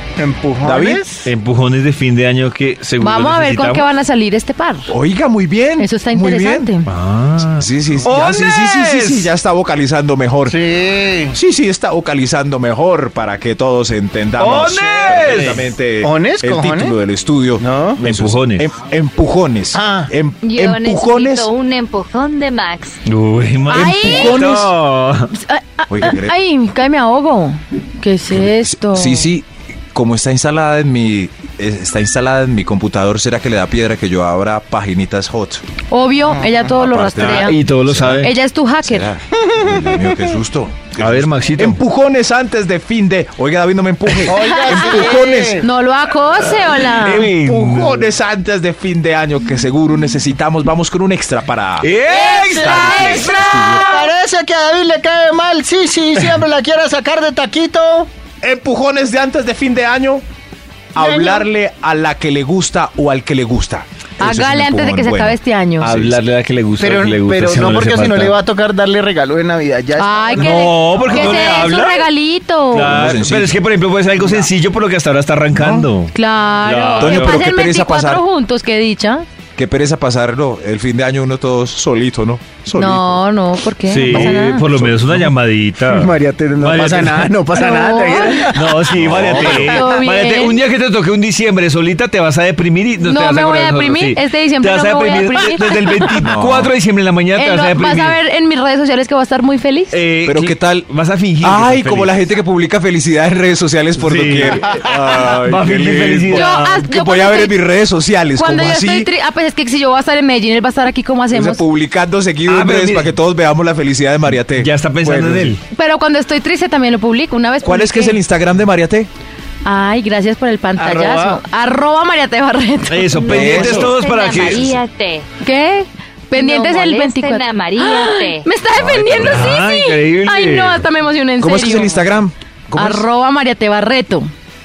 ¿Empujones? David. Empujones de fin de año que seguro Vamos a ver con qué necesitamos. van a salir este par. Oiga, muy bien. Eso está Oh, muy bien. interesante. Ah, Sí, sí, ya, sí, sí, sí, sí, sí, ya está vocalizando mejor. Sí. Sí, sí, está vocalizando mejor para que todos entendamos ¡Ones! perfectamente ¿Ones, el cojones? título del estudio. ¿No? Eso es, Empujones. em- empujones. Ah. Em- Yo empujones. necesito un empujón de Max. Uy, ¡Ay! No. Ah, ah, Oiga, ¿qué le- Ay, cae me ahogo. ¿Qué es esto? Sí, sí. Como está instalada en mi eh, está instalada en mi computador, ¿será que le da piedra que yo abra paginitas hot? Obvio, ella todo lo Ah, Aparte- rastrea. Ah, y todo lo sabe. Ella es tu hacker. ¿Será? Uy, Dios mío, qué susto. Qué A ver, susto. Maxito. Empujones antes de fin de. Oiga, David, no me empuje. empujones. No lo acose, hola. Empujones antes de fin de año que seguro necesitamos. Vamos con un extra para. ¡Extra! Parece que a David le cae mal. Sí, sí, siempre la quiere sacar de taquito. Empujones de antes de fin de año. Hablarle a la que le gusta o al que le gusta. Eso es un Hágale antes de que se empujón acabe bueno. este año. Hablarle a la que le gusta, a Pero, la que le gusta. pero no, le hace porque si no falta. le va a tocar darle regalo de Navidad. Ya Ah, está. Ay, que No, le- porque que no se le dé su habla. regalito. Claro. Claro, sencillo. pero es que, por ejemplo, puede ser algo sencillo, pero que hasta ahora está arrancando. Claro. Toño, que pero pasen qué pereza 24 pasar. juntos, qué dicha. Qué pereza pasarlo. El fin de año uno todos solito, ¿no? Solito. No, no, ¿por qué? Sí, no pasa nada. por lo menos una llamadita. María Teresa, no María pasa Teresa. nada, no pasa Ah, No. nada. No, sí, María Teresa. todo María bien. Teresa, un día que te toque un diciembre solita, te vas a deprimir y no, No te vas me a voy a acordar de nosotros, deprimir. sí. Este diciembre te vas no a me voy a deprimir. deprimir. Desde el 24 de diciembre en la mañana te Eh, vas a lo- vas deprimir. a ver en mis redes sociales que va a estar muy feliz. Eh, Pero cl- qué tal. Vas a fingir. que Ay, estás como la feliz. gente que publica felicidad en redes sociales por Sí. doquier. Ay, Va a qué fingir lindo. felicidad. Yo, ah, Que yo voy a cuando ver en estoy- mis redes sociales. Cuando como yo así. estoy triste, ah, pues es que si yo voy a estar en Medellín, él va a estar aquí, ¿cómo Entonces, hacemos? publicando seguido Ah, en pero redes mire. para que todos veamos la felicidad de María T. Ya está pensando Bueno, en él. Pero cuando estoy triste también lo publico. Una vez ¿Cuál es que es el publiqué- Instagram de María T? Ay, gracias por el pantallazo. Arroba, María T. Barreto. Eso, pendientes eso. pues, este todos para que. María T. ¿Qué? Pendientes No el molesten 24. a María T. Me está defendiendo, sí, Ah, sí. increíble. Ay, no, hasta me emocioné en ¿Cómo es que serio. es el Instagram? ¿Cómo es? Arroba María T. Barreto.